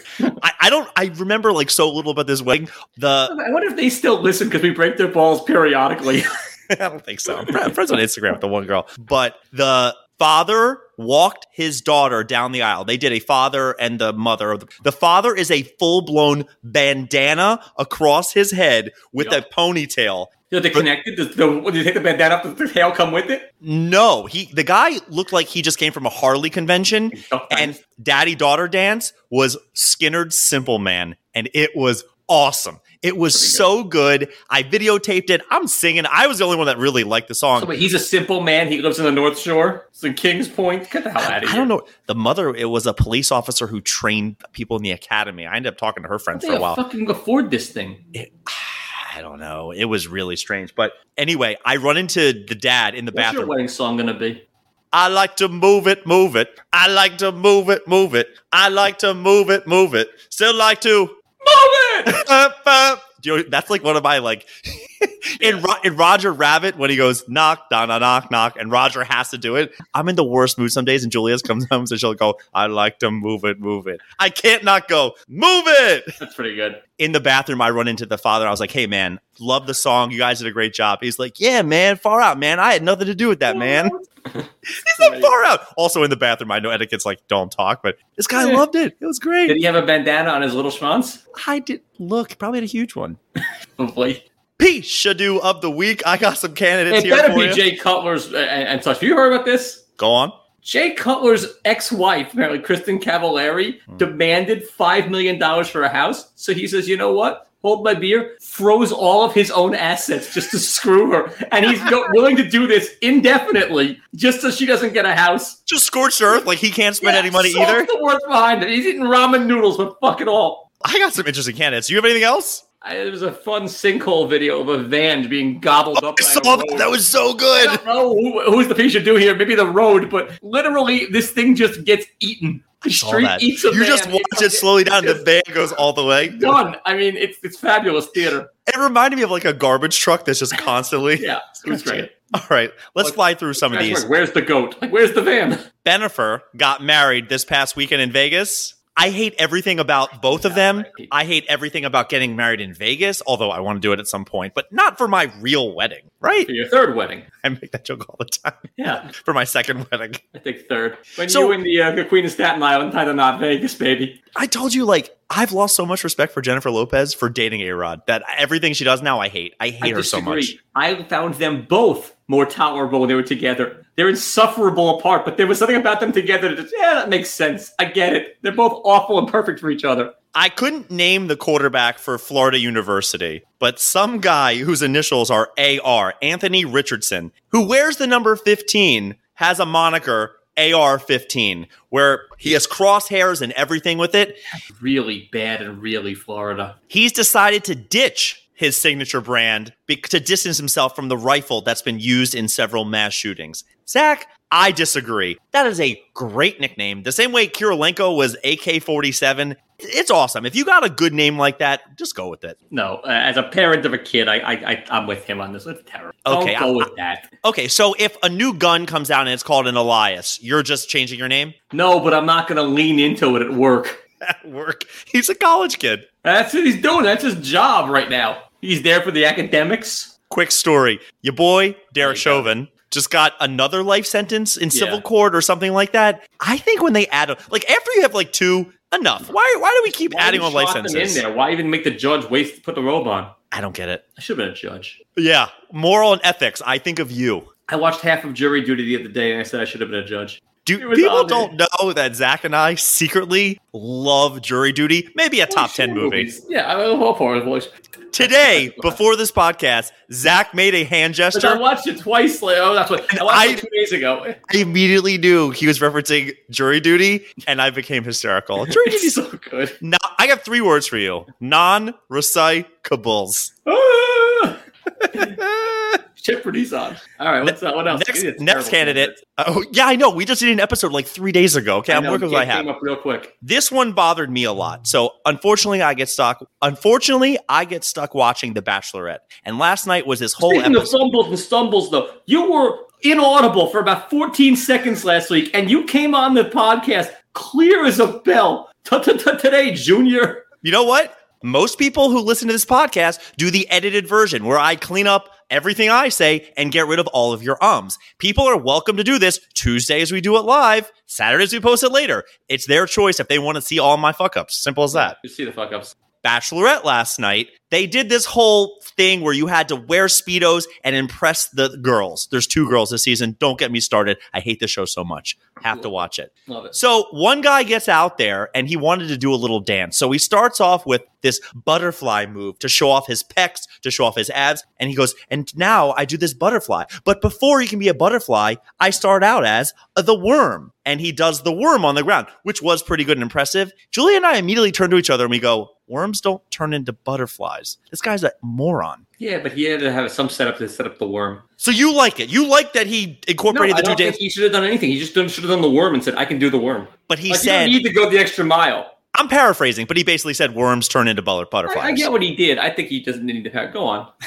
I, I don't. I remember like so little about this wedding. The I wonder if they still listen because we break their balls periodically. I don't think so. I'm fri- I'm friends on Instagram with the one girl, but the father walked his daughter down the aisle. They did a father and the mother. of The, the father is a full blown bandana across his head with Yup. a ponytail. you know, they connected. Does the, when you take the bandana off, does the tail come with it? No, he the guy looked like he just came from a Harley convention. Oh, and daddy daughter dance was Skinnered Simple Man, and it was awesome. It was Pretty good. so good. I videotaped it. I'm singing. I was the only one that really liked the song. So, wait, he's a simple man. He lives in the North Shore. It's in Kings Point. Get the hell out of I here. don't know. The mother, it was a police officer who trained people in the academy. I ended up talking to her How friend do for They a while. fucking afford this thing. It- I don't know. It was really strange. But anyway, I run into the dad in the What's your bathroom. wedding song gonna be? I like to move it, move it. I like to move it, move it. I like to move it, move it. Still like to Move it! Up, up. Do you- that's like one of my like in, Ro- in Roger Rabbit when he goes knock, da da knock, knock, and Roger has to do it. I'm in the worst mood some days, and Julia's comes home and she'll go, "I like to move it, move it. I can't not go move it." That's pretty good. In the bathroom, I run into the father. I was like, "Hey, man, love the song. You guys did a great job." He's like, "Yeah, man, far out, man. I had nothing to do with that, man. He's not far out." Also in the bathroom, I know etiquette's like don't talk, but this guy Yeah. loved it. It was Did great. he have a bandana on his little schwanz? I did look. Probably had a huge one. Hopefully. Peace Shadoo of the week. I got some candidates It here better for be you. Jay Cutler's uh, and, and such. Have you heard about this? Go on. Jay Cutler's ex-wife, apparently Kristen Cavallari, demanded five million dollars for a house. So he says, "You know what? Hold my beer." Froze all of his own assets just to screw her, and he's go- willing to do this indefinitely just so she doesn't get a house. Just scorched earth. Like he can't spend Yeah, any money salt either. The worth behind it. He's eating ramen noodles, but fuck it all. I got some interesting candidates. You have anything else? I, it was a fun sinkhole video of a van being gobbled up. I by a saw that. road. That was so I good. don't know who, who's the piece you do here. Maybe the road, but literally, this thing just gets eaten. The Saw street that. eats a You just man. watch it slowly down. The van goes all the way. It's done. I mean, it's it's fabulous theater. It reminded me of like a garbage truck that's just constantly. Yeah, it was great. All right, let's Like, fly through some of Guys, these. like, where's the goat? Like, where's the van? Benifer got married this past weekend in Vegas. I hate everything about both of them. I hate everything about getting married in Vegas, although I want to do it at some point, but not for my real wedding, right? For your third wedding. I make that joke all the time. Yeah, for my second wedding. I think third. When So- you and the, uh, the Queen of Staten Island tied the knot, Vegas, baby. I told you, like, I've lost so much respect for Jennifer Lopez for dating A Rod that everything she does now, I hate. I hate I her so disagree. much. I found them both more tolerable when they were together. They're insufferable apart, but there was something about them together that just, yeah, that makes sense. I get it. They're both awful and perfect for each other. I couldn't name the quarterback for Florida University, but some guy whose initials are AR, Anthony Richardson, who wears the number 15, has a moniker AR 15, where he has crosshairs and everything with it. Really bad and really Florida. He's decided to ditch his signature brand be- to distance himself from the rifle that's been used in several mass shootings. Zach, I disagree. That is a great nickname. The same way Kirilenko was AK 47. It's awesome. If you got a good name like that, just go with it. No, uh, as a parent of a kid, I, I, I I'm with him on this. It's terrible. Okay, Don't go I- with that. Okay, so if a new gun comes out and it's called an Elias, you're just changing your name? No, but I'm not going to lean into it at work. At work. He's a college kid. That's what he's doing. That's his job right now. He's there for the academics. Quick story. Your boy, Derek There you go. Chauvin, just got another life sentence in civil Yeah. court or something like that. I think when they add, a, like, after you have like two, enough. Why, why do we keep Why adding even on life slot them in sentences? there? Why even make the judge waste put the robe on? I don't get it. I should have been a judge. Yeah. Moral and ethics. I think of you. I watched half of Jury Duty the other day, and I said I should have been a judge. Do was people on don't know that Zach and I secretly love Jury Duty? Maybe a top ten movie. Yeah, I'm all for it. boys. Today, before this podcast, Zach made a hand But I gesture. watched it twice. Like, oh, that's what I watched it I- two days ago. I immediately knew he was referencing Jury Duty, and I became hysterical. Jury It's Duty's so good. no, I got three words for you: non-recyclables. Ah! Jeopardy's on. All right, what's uh, what else? next, We did next terrible candidate. Oh, yeah, I know. We just did an episode like three days ago. Okay, I'm know, working with it what I have. Came up real quick. This one bothered me a lot. So unfortunately, I get stuck. Unfortunately, I get stuck watching The Bachelorette. And last night was this whole Speaking episode. of fumbles and stumbles, though, you were inaudible for about 14 seconds last week, and you came on the podcast clear as a bell today, Junior. you know what? Most people who listen to this podcast do the edited version where I clean up everything I say and get rid of all of your ums. People are welcome to do this Tuesdays. We do it live. Saturdays we post it later. It's their choice if they want to see all my fuck ups. Simple as that. You see the fuck ups. Bachelorette last night, they did this whole thing where you had to wear Speedos and impress the girls. There's two girls this season. Don't get me started. I hate the show so much. Have to watch it. Love it. So one guy gets out there and he wanted to do a little dance. So he starts off with this butterfly move to show off his pecs, to show off his abs. And he goes, and now I do this butterfly. But before you can be a butterfly, I start out as the worm. And he does the worm on the ground, which was pretty good and impressive. Julie and I immediately turn to each other and we go, worms don't turn into butterflies. This guy's a moron. Yeah, but he had to have some setup to set up the worm. So you like it. You like that he No, incorporated I the don't two think days. he should have done anything. He just done- should have done the worm and said, "I can do the worm." But he Like, said, you don't need to go the extra mile. I'm paraphrasing, but he basically said worms turn into butter- I, butterflies. I get what he did. I think he doesn't need to have. Go on.